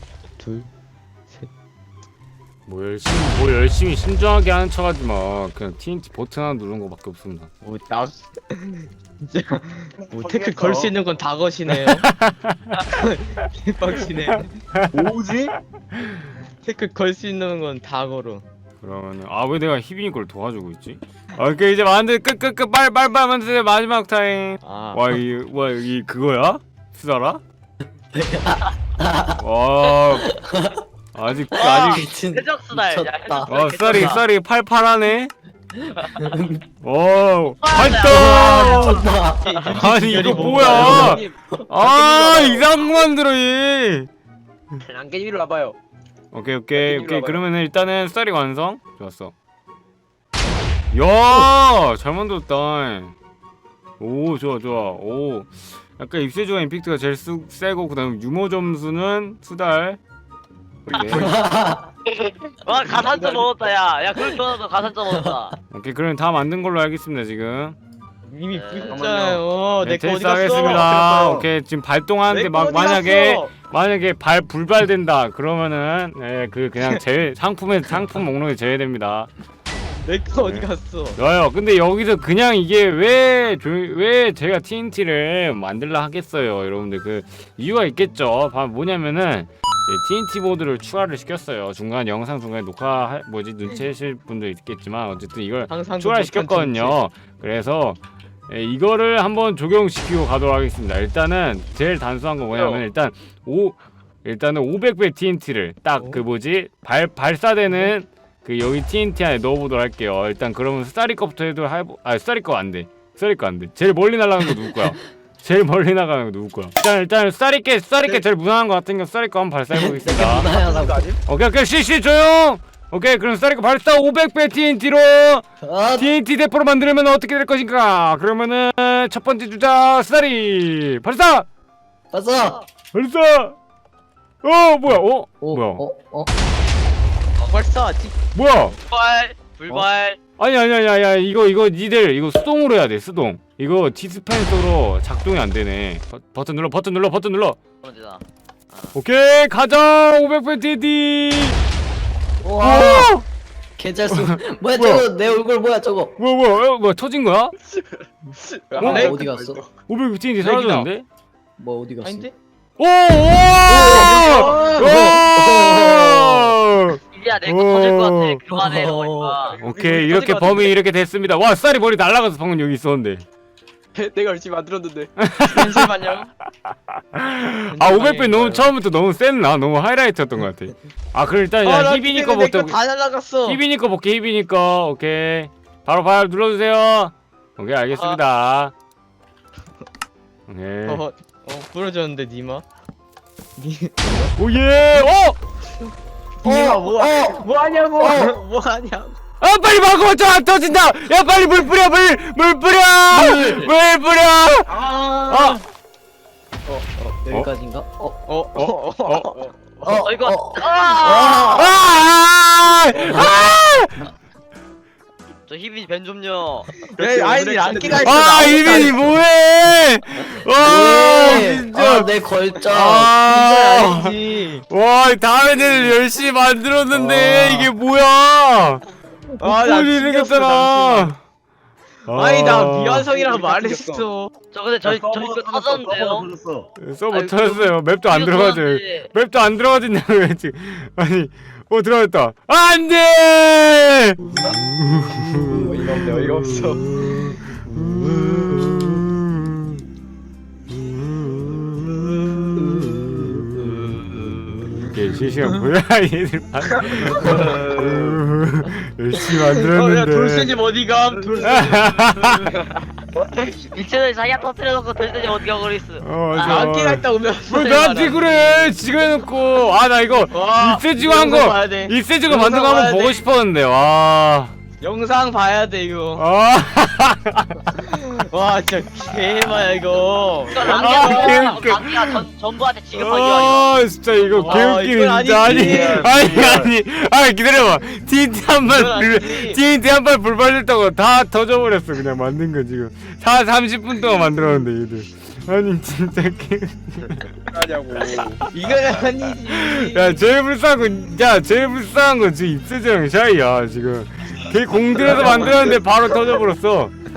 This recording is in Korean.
둘뭐 열심히, 뭐 열심히 신중하게 하는 척하지 마. 그냥 TNT 버튼 하나 누른 거밖에 없습니다. 뭐나 진짜 뭐 태클 걸 수 있는 건 다 거시네요 개빡치네 뭐지? 태클 걸 수 있는 건 다 걸어 그러면은 아왜 내가 희빈이 걸 도와주고 있지? 아, 오케이 이제 만들 끝끝끝 빨리 빨리 빨리 만드세요 마지막 타임. 아 와이와이 그거야? 수다라? 와 아직 아직 미친 해적수다 야 미쳤다. 어 쌀이 팔팔하네. 오 아, 팔떡. 미쳤다. 아니 이거? 뭐야? 아 이상한 거 만들어 얘. 안개님이로 와봐요. 오케이 오케이 오케이. 그러면은 일단은 쌀이 완성. 좋았어. 야잘 만들었다. 오 좋아 좋아 오 약간 입체조각 임팩트가 제일 쓰, 세고 그 다음 유머 점수는 수달. 오케이. 와 가산점 먹었다 야야 그걸 떠나서 가산점 먹었다 오케이 그럼 다 만든 걸로 알겠습니다 지금. 이미 네. 부셨잖아요 네, 내거 어디 갔어 하겠습니다. 오케이 지금 발동하는데 내거 막 어디 만약에 갔어? 만약에 발 불발된다 그러면은 예, 그 그냥 제 상품에 상품 목록에 제외됩니다. 내거 어디 갔어 좋아요. 근데 여기서 그냥 이게 왜, 조, 왜 제가 TNT를 만들라 하겠어요, 여러분들. 그 이유가 있겠죠. 봐, 뭐냐면은 TNT 보드를 추가를 시켰어요. 중간 영상 중간에 녹화 할- 뭐지 눈치채실 분도 있겠지만 어쨌든 이걸 항상 추가를 시켰거든요. 그래서 예, 이거를 한번 적용시키고 가도록 하겠습니다. 일단은 제일 단순한 건 뭐냐면 일단 오 일단은 500배 TNT를 딱 그 뭐지 발 발사되는 그 여기 TNT 안에 넣어보도록 할게요. 일단 그러면 스타리 거부터 해도 해보 아 스타리 거안 돼. 스타리 거안 돼. 제일 멀리 날아가는 거 누구 거야? 제일 멀리 나가는 거 누구 거야? 일단 일단 스타리 게 스타리 게 제일 무난한 거 같은 거 스타리 거 한번 발사해 보겠습니다. 나야라고. 오케이 오케이 시시 조용. 오케이 그럼 스타리 거 발사 500배 TNT로 아, TNT 대포로 만들면 어떻게 될 것인가? 그러면은 첫 번째 주자 스타리 발사! 봤어. 발사! 어 뭐야? 어 오, 뭐야? 어, 어. 벌써 지- 뭐야? 불발 불발 아니 아니 아니 아니 이거 이거 니들 이거 수동으로 해야 돼 수동. 이거 디스펜서로 작동이 안 되네. 버, 버튼 눌러 버튼 눌러 버튼 눌러. 그럼 되잖아 오케이 가자 500배 TNT. 와, 오! 개잘수. 뭐야 뭐야? 저거 내 얼굴 뭐야 저거? 뭐야 뭐야 어, 뭐야 터진 거야? 어, 네? 어디 갔어? 500배 TNT 사라졌는데? 뭐 어디 갔어? 아닌데 오! 오! 오! 이제야 내거 터질 것 같아 오. 그만해 너 임마 어. 오케이 이렇게 범위 이렇게 됐습니다. 와 쌀이 머리 날라가서 방금 여기 있었는데. 내가 열심히 만들었는데. 잠시만요. 아 500배 너무 처음부터 너무 셌나? 너무 하이라이트였던 것 같아. 아 그럼 일단 야 희빈이 거부터 다 날라갔어. 희빈이 거 볼게 희빈이 거. 오케이. 바로 바로 눌러주세요. 오케이 알겠습니다. 오케이. 어, 어 부러졌는데 니마? 니 오예! 어! 니마 어, 뭐 어, 뭐하냐고? 어. 뭐하냐고 아 빨리 막어 저안 터진다! 야 빨리 물 뿌려 물! 물 뿌려! 물 뿌려! 아! 여기까지인가? 어, 어 어 어 어? 어, 어 이거 어, 아! 아! 아! 저 희빈이 벤 좀요 왜 아이들 안기가 있어 아 이민이 뭐해? 와 네. 진짜. 아, 내 걸작. 아, 아니지 와 다음에는 열심히 만들었는데 와. 이게 뭐야? 아나 꼴이 되겠잖아. 아니 나 아. 미완성이라고 말했어 저 근데 저희 저희 거 터졌는데요 서버 아이고, 터졌어요. 맵도 안 이거 들어가죠. 맵도 안 들어가진다고 왜 지금? 아니, 어 들어갔다. 안돼. 어이가 없네, 어이가 없어. 오케이 실시간 뭐야 얘들 열심히 만들었는데 돌쇠님 어디 감 돌쇠 미친놈이 자기가 터뜨려놓고 돌쇠님 어디 가고 있어 어 아, 맞아 있다 오면 왜 나한테 그래 지가 해놓고 아 나 이거 영상 한거 영상 만든 거 한번 보고 돼. 싶었는데 와 영상 봐야 돼 이거 아, 와 진짜 개해봐야 이거. 이거 아, 랑기가 개웃겨. 랑기가 전 전부한테 지급하기로 이거 아 진짜 이거 와, 개웃기네 이건 진짜. 아니 아니지. 아니 아니 아니. 기다려봐. TNT 이건 한발 아니지. TNT 한발 불 발렸다고 다 터져버렸어 그냥 만든 거 지금. 4 30분 동안 만들었는데 얘들. 아니 진짜 개. 하냐고. 이건 아니지. 야 제일 불쌍한 거야 제일 불쌍한 건 지금 입세제랑 샤이야 지금 걔 공들여서 만들었는데 바로 터져버렸어.